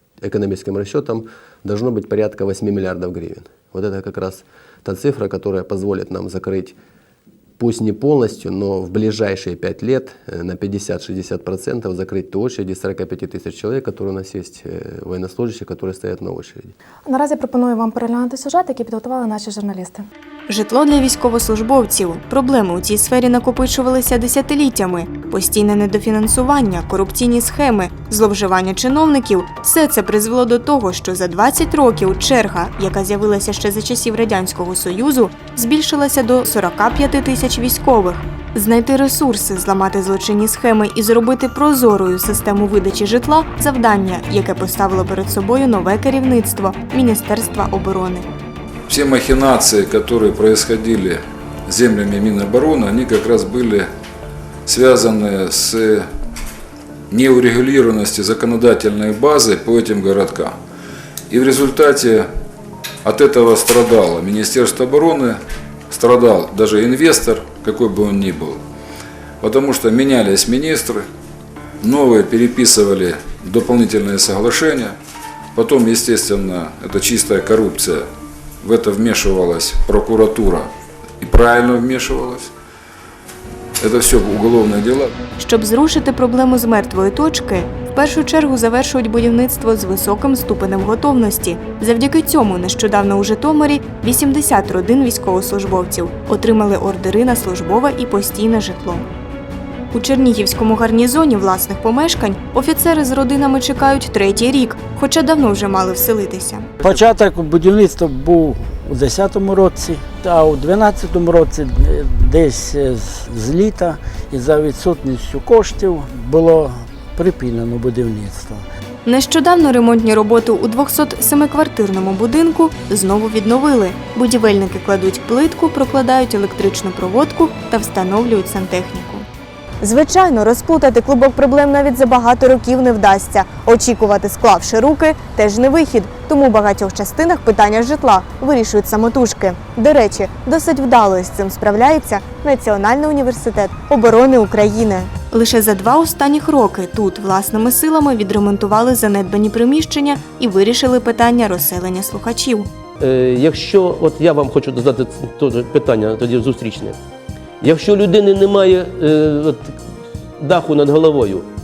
экономическим расчетам должно быть порядка 8 миллиардов гривен. Вот это как раз та цифра, которая позволит нам закрыть, пусть не полностью, но в ближайшие 5 лет э, на 50-60% закрыть ту очередь 45 тысяч человек, которые у нас есть военнослужащие, которые стоят на очереди. Наразі пропоную вам переглянути сюжет, який підготували наші журналісти. Житло для військовослужбовців. Проблеми у цій сфері накопичувалися десятиліттями. Постійне недофінансування, корупційні схеми, зловживання чиновників все це призвело до того, що за 20 років черга, яка з'явилася ще за часів радянського союзу, збільшилася до 45 тисяч військових. Знайти ресурси, зламати злочинні схеми і зробити прозорою систему видачі житла завдання, яке поставило перед собою нове керівництво Міністерства оборони. Все махинации, которые происходили землями Минобороны, они как раз были связаны с неурегулированностью законодательной базы по этим городкам. И в результате от этого страдало Министерство обороны, страдал даже инвестор, какой бы он ни был. Потому что менялись министры, новые переписывали дополнительные соглашения. Потом, естественно, это чистая коррупция. в это вмешивалась прокуратура и правильно вмешивалась. Це все уголовне діло. Щоб зрушити проблему з мертвої точки, в першу чергу завершують будівництво з високим ступенем готовності. Завдяки цьому нещодавно у Житомирі 80 родин військовослужбовців отримали ордери на службове і постійне житло. У Чернігівському гарнізоні власних помешкань офіцери з родинами чекають третій рік, хоча давно вже мали вселитися. Початок будівництва був у 10-му році, а у 12-му році десь з літа і за відсутністю коштів було припинено будівництво. Нещодавно ремонтні роботи у 207-квартирному будинку знову відновили. Будівельники кладуть плитку, прокладають електричну проводку та встановлюють сантехніку. Звичайно, розплутати клубок проблем навіть за багато років не вдасться. Очікувати, склавши руки, теж не вихід. Тому в багатьох частинах питання житла вирішують самотужки. До речі, досить вдало із цим справляється Національний університет оборони України. Лише за два останніх роки тут власними силами відремонтували занедбані приміщення і вирішили питання розселення слухачів. Е, Якщо, от я вам хочу задати питання тоді зустрічне. Якщо людини немає е, от, даху над головою,